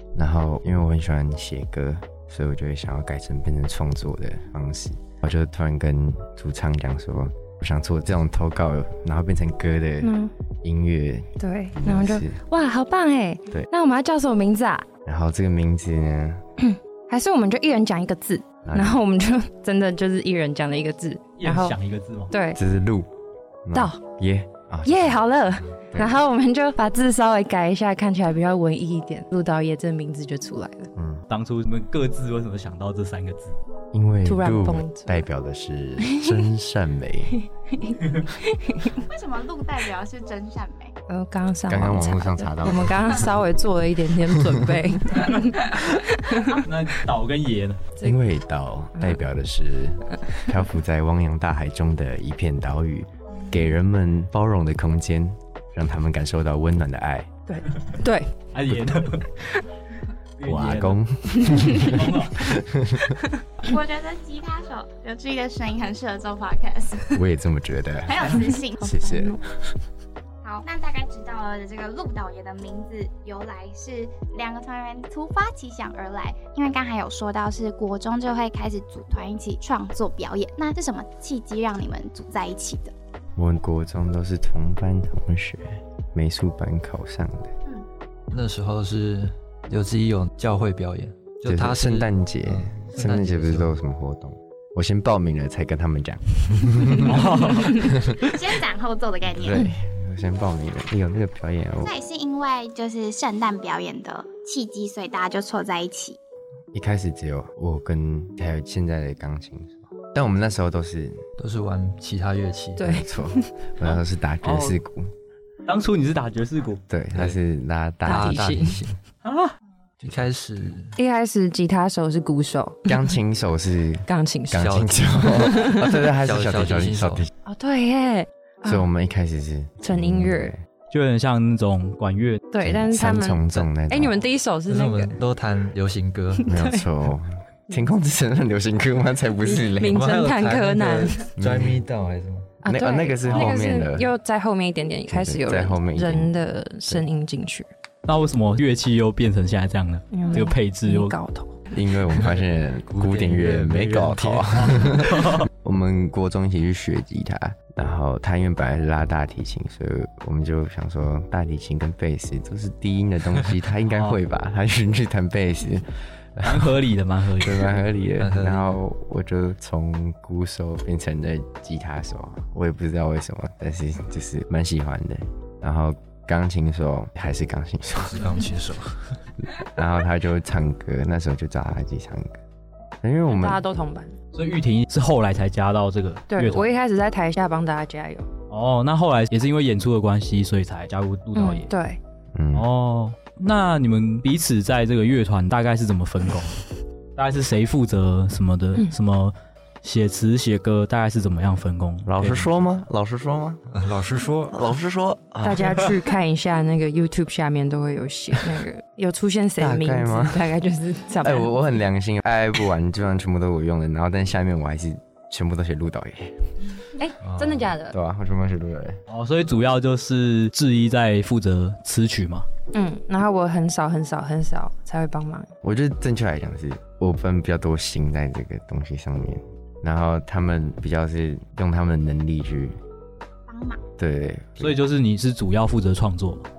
然后因为我很喜欢写歌，所以我就会想要改成变成创作的方式。我就突然跟主唱讲说，我想做这种投稿，然后变成歌的嗯，音乐对，然后模就式。哇，好棒哎！嗯对，那我们要叫什么名字啊？然后这个名字呢，啊还是我们就一人讲一个字，哎然后我们就真的就是一人讲了一个字，然后想一个字吗？对这是路到耶啊耶，好了，对然后我们就把字稍微改一下，看起来比较文艺一点，鹿岛爷这名字就出来了。嗯，当初你们各自为什么想到这三个字？因为突然蹦路出来代表的是真善美。 为什么鹿代表是真善美？呃，刚刚上刚刚网网络上的查到我们刚刚稍微做了一点点准 备。那岛跟爷呢？这因为岛代表的是漂浮在汪洋大海中的一片岛屿，给人们包容的空间，让他们感受到温暖的爱。对，啊爷呢？我阿公，嗯我觉得吉他手刘志毅的声音很适合做 podcast， 我也这么觉得。很有磁哦性。谢谢。好，那大概知道了这个鹿岛爷的名字由来是两个团员突发奇想而来，因为刚才有说到是国中就会开始组团一起创作表演，那是什么契机让你们组在一起的？我们国中都是同班同学，美术班考上的，那时候是刘志一有教会表演，就他是圣诞节嗯圣诞节不是都有什么活动？我先报名了才跟他们讲。 先斩后奏的概念。对，我先报名了，有那个表演哦那。也是因为就是圣诞表演的契机，所以大家就凑在一起。一开始只有我跟还有现在的钢琴手，但我们那时候都是都是玩其他乐器。对没错，我那时候是打爵士哦鼓， 当初你是打爵士鼓，对，他是拉大大打提大提啊 提琴一开始 一开始吉他手是鼓手，钢琴手是钢琴手钢。琴手， 哦对对，他是小小提小小提提琴小手提琴，哦，对耶，所以我们一开始是啊嗯纯音乐。就有点像那种管乐。对，但是他三重们，奏那哎，种。你们第一首是但是那我个们都弹流行歌，没有错，哦天空之城的流行歌吗？才不是嘞！ 名我们还有侦探柯南弹那个 Drive Me Down 还是 什么？啊，那对哦，那个是后面的那个是又在后面一点点开始有对对在后面人一点人的声音进去，那为什么乐器又变成现在这样呢？因为这个配置又搞头。因为我们发现古典乐没搞头。 我们国中一起去学吉他，然后他因为本来是拉大提琴，所以我们就想说大提琴跟贝斯都是低音的东西，他应该会吧？他就去弹贝斯，蛮合理的，蛮合理的。对，蛮合理的蛮合。理然后我就从鼓手变成了吉他手，我也不知道为什么，但是就是蛮喜欢的。然后钢琴手还是钢琴手， 是钢琴手，然后他就唱歌，那时候就找他一起唱歌。因为我们大家都同班，所以玉婷是后来才加到这个乐对我团。一开始在台下帮大家加油，哦，那后来也是因为演出的关系，所以才加入舞蹈嗯野，。对，嗯，哦，那你们彼此在这个乐团大概是怎么分 工？大概是谁负责什么的？什么写词写歌，大概是怎么样分工？说吗？老师说吗？老师说老师说，大家去看一下那个 YouTube 下面都会有写那个有出现谁的名大概字吗，大概就是这哎，样。我我很良心，爱爱不完基本上全部都是我用的，然后但下面我还是全部都写鹿岛哎，爷，啊真的假的？对吧、啊我全部都写鹿岛爷。哦，所以主要就是志一在负责词曲嘛。嗯，然后我很少很少很少才会帮忙，我觉得正确来讲是，我分比较多心在这个东西上面，然后他们比较是用他们的能力去帮忙。对，所以就是你是主要负责创作嘛。